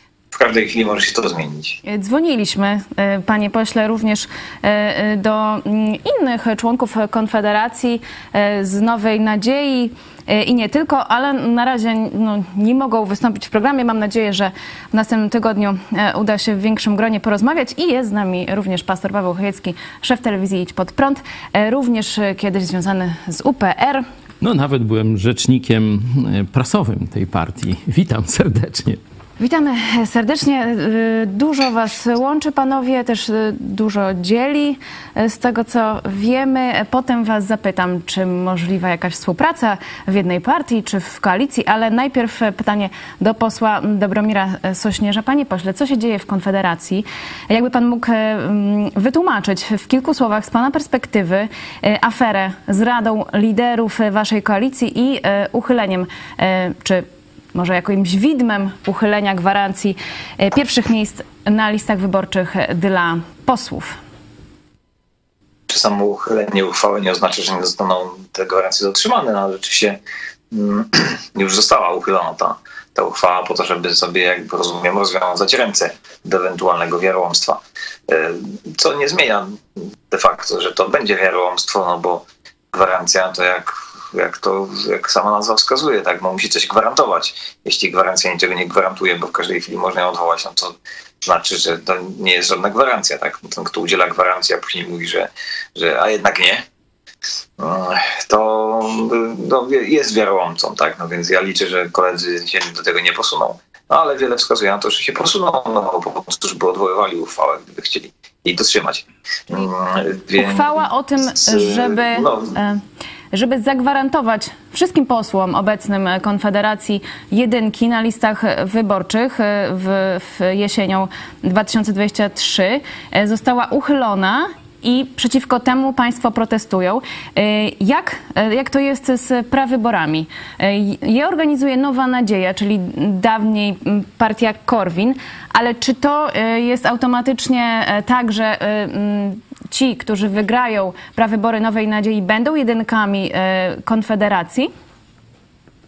W każdej chwili może się to zmienić. E, Dzwoniliśmy, e, panie pośle, również e, do mm, innych członków Konfederacji z Nowej Nadziei i nie tylko, ale na razie no, nie mogą wystąpić w programie. Mam nadzieję, że w następnym tygodniu uda się w większym gronie porozmawiać i jest z nami również pastor Paweł Chojecki, szef telewizji Idź Pod Prąd, również kiedyś związany z UPR. No, nawet byłem rzecznikiem prasowym tej partii. Witam serdecznie. Witamy serdecznie. Y, Dużo Was łączy, panowie, też y, dużo dzieli y, z tego, co wiemy. Potem Was zapytam, czy możliwa jakaś współpraca w jednej partii, czy w koalicji, ale najpierw pytanie do posła Dobromira Sośnierza. Panie pośle, co się dzieje w Konfederacji? Jakby Pan mógł mm, wytłumaczyć w kilku słowach z Pana perspektywy aferę z Radą Liderów Waszej koalicji i uchyleniem, czy może jakimś widmem uchylenia gwarancji e, pierwszych miejsc na listach wyborczych e, dla posłów. Czy samo uchylenie uchwały nie oznacza, że nie zostaną te gwarancje dotrzymane, no rzeczywiście mm, już została uchylona ta, ta uchwała po to, żeby sobie, jakby rozumiem, rozwiązać ręce do ewentualnego wiarołomstwa. E, Co nie zmienia de facto, że to będzie wiarołomstwo, no bo gwarancja to jak, jak to, jak sama nazwa wskazuje, tak, no musi coś gwarantować. Jeśli gwarancja niczego nie gwarantuje, bo w każdej chwili można ją odwołać, no to znaczy, że to nie jest żadna gwarancja, tak. Ten, kto udziela gwarancji, a później mówi, że, że a jednak nie, no, to no, jest wiarołomcą, tak, no więc ja liczę, że koledzy się do tego nie posuną. No ale wiele wskazuje na to, że się posuną, no po prostu, żeby odwoływali uchwałę, gdyby chcieli jej dotrzymać. Mm, więc- Uchwała o tym, żeby, No, e, żeby zagwarantować wszystkim posłom obecnym Konfederacji jedynki na listach wyborczych w, w jesienią 2023 e, została uchylona i przeciwko temu państwo protestują. Jak, jak to jest z prawyborami? Je organizuje Nowa Nadzieja, czyli dawniej partia Korwin, ale czy to jest automatycznie tak, że ci, którzy wygrają prawybory Nowej Nadziei, będą jedynkami Konfederacji?